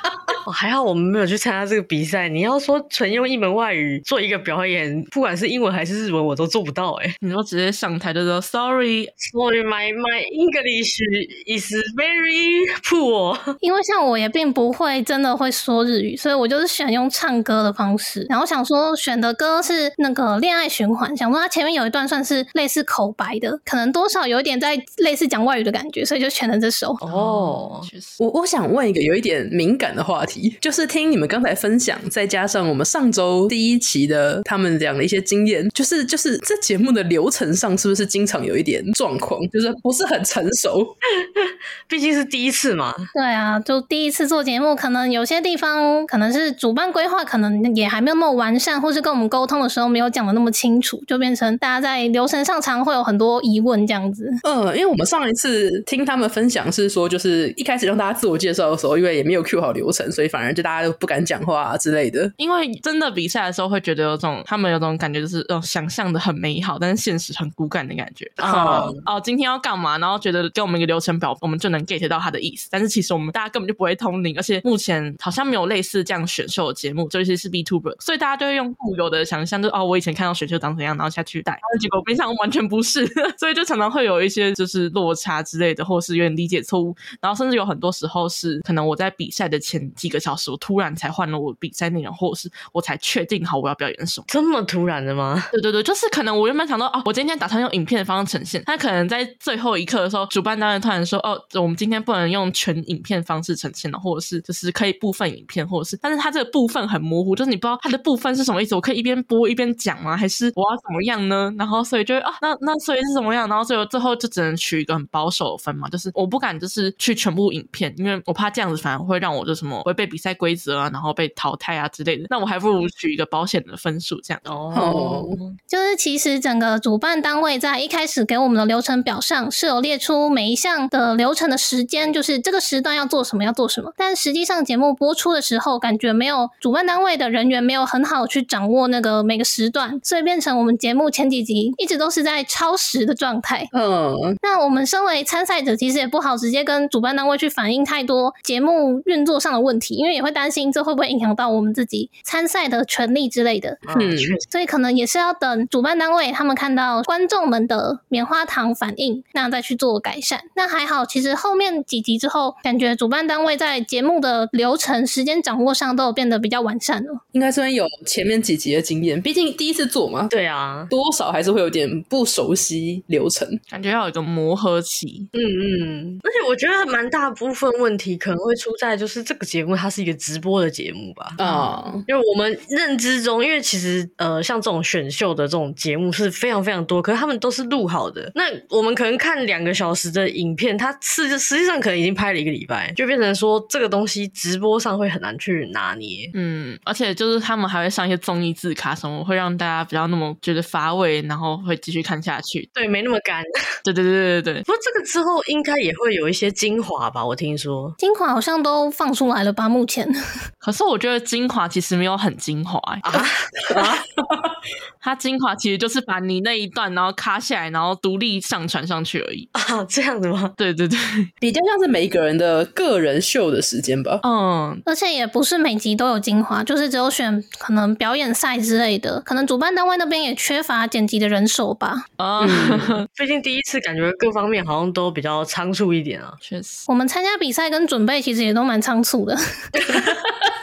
还好我们没有去参加这个比赛。你要说纯用一门外语做一个表演，不管是英文还是日文，我都做不到。哎，你要直接上台就说 Sorry，Sorry，My My English is very poor。因为像我也并不会真的会说日语，所以我就是选用唱歌的方式。然后想说选的歌是那个恋爱循环，想说它前面有一段算是类似口白的，可能多少有一点在类似讲外语的感觉，所以就选了这首。哦，确实。我我想问一个有一点敏感的话题。就是听你们刚才分享，再加上我们上周第一期的他们讲的一些经验，就是就是这节目的流程上是不是经常有一点状况，就是不是很成熟？毕竟是第一次嘛。对啊，就第一次做节目，可能有些地方可能是主办规划，可能也还没有那么完善，或是跟我们沟通的时候没有讲的那么清楚，就变成大家在流程上常会有很多疑问这样子。嗯，因为我们上一次听他们分享是说，就是一开始让大家自我介绍的时候，因为也没有 Q 好流程，所以。反而就大家都不敢讲话啊之类的，因为真的比赛的时候会觉得有种他们有种感觉，就是那种想象的很美好，但是现实很骨感的感觉。哦哦，今天要干嘛？然后觉得给我们一个流程表，我们就能 get 到他的意思。但是其实我们大家根本就不会通灵，而且目前好像没有类似这样选秀的节目，尤其是 B Tuber，所以大家就会用固有的想象，就哦，我以前看到选秀长怎样，然后下去带，结果没想到完全不是，所以就常常会有一些就是落差之类的，或是有点理解错误，然后甚至有很多时候是可能我在比赛的前几个小时，我突然。才换了我比赛内容，或者是我才确定好我要表演什么，这么突然的吗？对对对，就是可能我原本想到哦，我今天打算用影片的方式呈现，但可能在最后一刻的时候，主办单位突然说哦，我们今天不能用全影片方式呈现了，或者是就是可以部分影片，或者是，但是它这个部分很模糊，就是你不知道它的部分是什么意思，我可以一边播一边讲吗？还是我要怎么样呢？然后所以就啊，那那所以是怎么样？然后最后最后就只能取一个很保守的分嘛，就是我不敢就是去全部影片，因为我怕这样子反而会让我就什么违背比赛规则啊，然后被淘汰。啊之类的，那我还不如取一个保险的分数这样哦。就是其实整个主办单位在一开始给我们的流程表上是有列出每一项的流程的时间，就是这个时段要做什么要做什么。但实际上节目播出的时候，感觉没有主办单位的人员没有很好去掌握那个每个时段，所以变成我们节目前几集一直都是在超时的状态。嗯，那我们身为参赛者，其实也不好直接跟主办单位去反映太多节目运作上的问题，因为也会担心这会不会影响到我们自己参赛的权利之类的。嗯，所以可能也是要等主办单位他们看到观众们的棉花糖反应，那再去做改善。那还好，其实后面几集之后，感觉主办单位在节目的流程、时间掌握上都有变得比较完善了。应该是有前面几集的经验，毕竟第一次做嘛。对啊，多少还是会有点不熟悉流程，感觉要有一个磨合期。嗯嗯，而且我觉得蛮大部分问题可能会出在就是这个节目它是一个直播的节目吧。啊、嗯，因为我们认知中，因为其实呃像这种选秀的这种节目是非常非常多，可是他们都是录好的。那我们可能看两个小时的影片，它是实际上可能已经拍了一个礼拜，就变成说这个东西直播上会很难去拿捏。嗯，而且就是他们还会上一些综艺字卡什么，会让大家不要那么觉得乏味，然后会继续看下去。对，没那么干。对对对对对对。不过这个之后应该也会有一些精华吧？我听说精华好像都放出来了吧？目前。可是我觉得精华其实没有很精华、欸、啊啊！它精华其实就是把你那一段然后卡下来，然后独立上传上去而已 啊，这样子吗？对对对，比较像是每一个人的个人秀的时间吧。嗯，而且也不是每集都有精华，就是只有选可能表演赛之类的，可能主办单位那边也缺乏剪辑的人手吧。啊、嗯，最近第一次感觉各方面好像都比较仓促一点啊。确实，我们参加比赛跟准备其实也都蛮仓促的。哈哈哈。